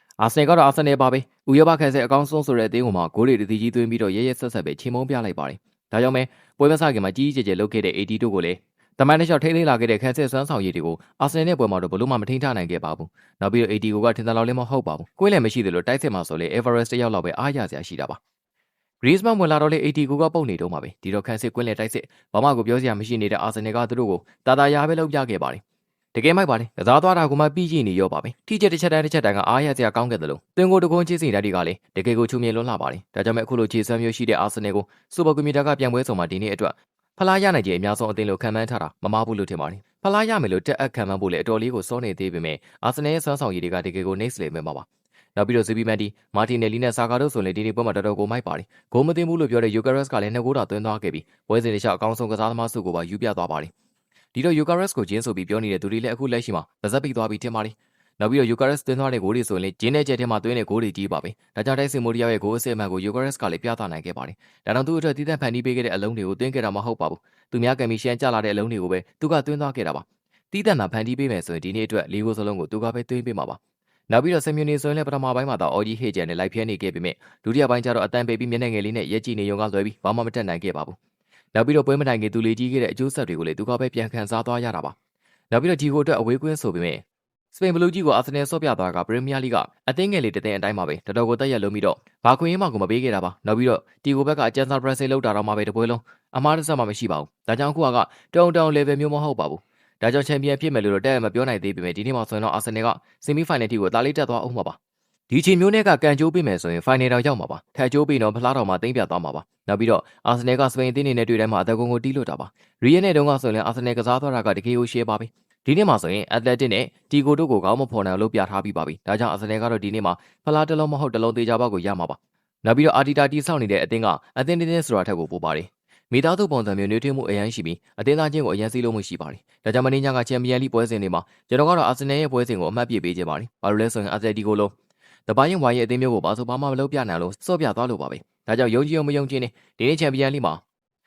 အာဆင်ကတော့အာဆင်နယ်ပါပဲဥရောပခန့်ဆက်အကောင်းဆုံးဆိုတဲ့အသင်းကမှဂိုးတွေတတိကြီးသွင်းပြီးတော့ရဲရဲဆက်ဆက်ပဲချိန်မုံပြလိုက်ပါတယ်ဒါကြောင့်မဲပွဲမစခင်မှာကြီးကြီးကျယ်ကျယ်လုပ်ခဲ့တဲ့ AD တို့ကိုလည်းတမန်တစ်လျှောက်ထိမ့်သိမ်းလာခဲ့တဲ့ခန့်ဆက်စွမ်းဆောင်ရည်တွေကိုအာဆင်နယ်ပွဲမှာတော့ဘလို့မှမထိန်းထားနိုင်ခဲ့ပါဘူးနောက်ပြီးတော့ AD ကိုကထင်သလောက်လည်းမဟုတ်ပါဘူးကိုယ်လည်းမရှိသလိုတိုက်စစ်မှာဆိုလေ Everest တယောက်လောက်ပဲအားရစရာရှိတာပါ Griezmann ဝင်လာတော့လေ AD ကိုကပုတ်နေတော့မှာပဲဒီတော့ခန့်စစ်ကွင်းလေတိုက်စစ်ဘာမှကိုပြောစရာမရှိနေတဲ့အာဆင်နယ်ကသူတို့ကိုတာတာရာပဲလုပ်ပြခဲ့ပါတယ် တကယ်မိုက်ပါလေကစားသွားတာကမှပြီးကြည့်နေရောပါပဲထိချက်တစ်ချက်တိုင်းတစ်ချက်တိုင်းကအားရစရာကောင်းခဲ့တယ်လို့တွင်ကိုတကုန်းချစ်စိဓာတ်တွေကလည်းတကယ်ကိုချုံမြင်လွန်းလာပါတယ်ဒါကြောင့်မဲ့အခုလိုခြေစွမ်းမျိုးရှိတဲ့အာဆင်နယ်ကိုစူပါကွန်ပျူတာကပြန်ပွဲဆောင်မှာဒီနေ့အတွက်ဖလားရနိုင်ခြင်းအများဆုံးအသင်းလို့ခံမှန်းထားတာမမားဘူးလို့ထင်ပါတယ်ဖလားရမယ်လို့တက်အပ်ခံမှန်းဖို့လေအတော်လေးကိုစောနေသေးပေမဲ့အာဆင်နယ်ရဲ့စွမ်းဆောင်ရည်တွေကတကယ်ကို next level မှာပါနောက်ပြီးတော့ဇီဘီမန်တီမာတီနယ်လီနဲ့ဆာကာတို့ဆိုလည်းဒီနေ့ပွဲမှာတော်တော်ကိုမိုက်ပါတယ်ဂိုးမသိဘူးလို့ပြောတဲ့ယူကာရက်စ်ကလည်းနှစ်ဂိုးတာသွင်းသွားခဲ့ပြီးပွဲစဉ်တစ်လျှောက်အကောင်းဆုံးကစားသမားစုကိုပါယူပြသွားပါတယ် ဒီတော့ယူကာရက်စ်ကိုဂျင်းဆိုပြီးပြောနေတဲ့သူတွေလည်းအခုလက်ရှိမှာဗဇက်ပိတ်သွားပြီးထင်ပါတယ်နောက်ပြီးတော့ယူကာရက်စ်သွင်းသွားတဲ့ဂိုးတွေဆိုရင်လည်းဂျင်းနဲ့ကျဲထဲမှာသွင်းတဲ့ဂိုးတွေကြီးပါပဲဒါကြောင့်တိုက်စင်မိုရီယာရဲ့ဂိုးအစစ်အမှန်ကိုယူကာရက်စ်ကလည်းပြသနိုင်ခဲ့ပါတယ်ဒါကြောင့်သူ့အတွက်တည်တံ့ဖန်တီးပေးခဲ့တဲ့အလုံးတွေကိုသွင်းခဲ့တာမဟုတ်ပါဘူးသူများကမီရှန်ကျလာတဲ့အလုံးတွေကိုပဲသူကသွင်းသွားခဲ့တာပါတည်တံ့တာဖန်တီးပေးမယ်ဆိုရင်ဒီနေ့အတွက်လေးဂိုးစလုံးကိုသူကပဲသွင်းပေးမှာပါနောက်ပြီးတော့ဆင်မြူနီဆိုရင်လည်းပထမပိုင်းမှာတော့အော်ဂျီဟေဂျန်နဲ့လိုက်ဖျဲနေခဲ့ပေမဲ့ဒုတိယပိုင်းကျတော့အတန်ပေပြီးမျက်နှာငယ်လေးနဲ့ရက်ကြည့်နေရုံကလွယ်ပြီးဘာမှမတက်နိုင်ခဲ့ပါဘူး။ နောက်ပြီးတော့ပွဲမတိုင်ခင်သူလေးကြီးခဲ့တဲ့အကျိုးဆက်တွေကိုလည်းသူကပဲပြန်ခံစားသွားရတာပါ။နောက်ပြီးတော့ဒီကိုအတွက်အဝေးကွင်းဆိုပေမဲ့စပိန်ဘလူးကြီးကိုအာဆင်နယ်ဆော့ပြသွားကပရီးမီးယားလိကအသင်းငယ်လေးတစ်သင်းအတိုင်းပါပဲတော်တော်ကိုတက်ရက်လုံးပြီးတော့ဘာခွင့်ရမှကိုမပေးခဲ့တာပါ။နောက်ပြီးတော့ဒီကိုဘက်ကအကျန်စာဘရက်ဆေးလောက်တာတော့မှပဲတပွဲလုံးအမားတစ်စက်မှမရှိပါဘူး။ဒါကြောင့်အခုကတုံတုံ level မျိုးမဟုတ်ပါဘူး။ဒါကြောင့်ချန်ပီယံဖြစ်မယ်လို့တော့တက်ရမပြောနိုင်သေးပေမဲ့ဒီနေ့မှဆိုရင်တော့အာဆင်နယ်ကဆီမီဖိုင်နယ်တီကိုတားလေးတက်သွားအောင်ပါပါ။ ဒီချိန်မျိုးနဲ့ကကန်ကျိုးပေးမယ်ဆိုရင်ဖိုင်နယ်တော့ရောက်မှာပါ။ထက်ကျိုးပြီးတော့ဖလားတော်မှာတင်ပြသွားမှာပါ။နောက်ပြီးတော့အာဆင်နယ်ကစပိန်အသင်းနေနဲ့တွေ့တိုင်းမှာအသက်ကုန်ကိုတီးလို့တာပါ။ရီယယ်နဲ့တုန်းကဆိုရင်အာဆင်နယ်ကစားသွားတာကတကယ်ကိုရှေးပါပဲ။ဒီနေ့မှာဆိုရင်အက်တလက်တစ်နဲ့တီကိုတို့ကိုကောင်းမဖော်နိုင်လို့ပြထားပြီးပါပြီ။ဒါကြောင့်အာဆင်နယ်ကတော့ဒီနေ့မှာဖလားတစ်လုံးမဟုတ်တစ်လုံးသေးကြပါကိုရမှာပါ။နောက်ပြီးတော့အာတီတာတီဆောက်နေတဲ့အသင်းကအသင်းတင်းတင်းဆိုတာထက်ကိုပိုပါတယ်။မိသားစုပုံစံမျိုးနေထွေးမှုအရန်ရှိပြီးအသင်းသားချင်းကိုအရန်စည်းလုံးမှုရှိပါတယ်။ဒါကြောင့်မင်းညာကချန်ပီယံလိပွဲစဉ်တွေမှာကျွန်တော်ကတော့အာဆင်နယ်ရဲ့ပွဲစဉ်ကိုအမှတ်ပြပေးခြင်းပါတယ်။ဘာလို့လဲဆိုရင်အာတလက်တီကိုလုံး တပိုင်းရင်ဝိုင်းရဲ့အသင်းမျိုးကိုဘာဆိုဘာမှမလုပ်ပြနိုင်လို့စော့ပြသွားလို့ပါပဲ။ဒါကြောင့်ယုံကြည်ရောမယုံကြည်နဲ့ဒီနေ့ချန်ပီယံလိမှာ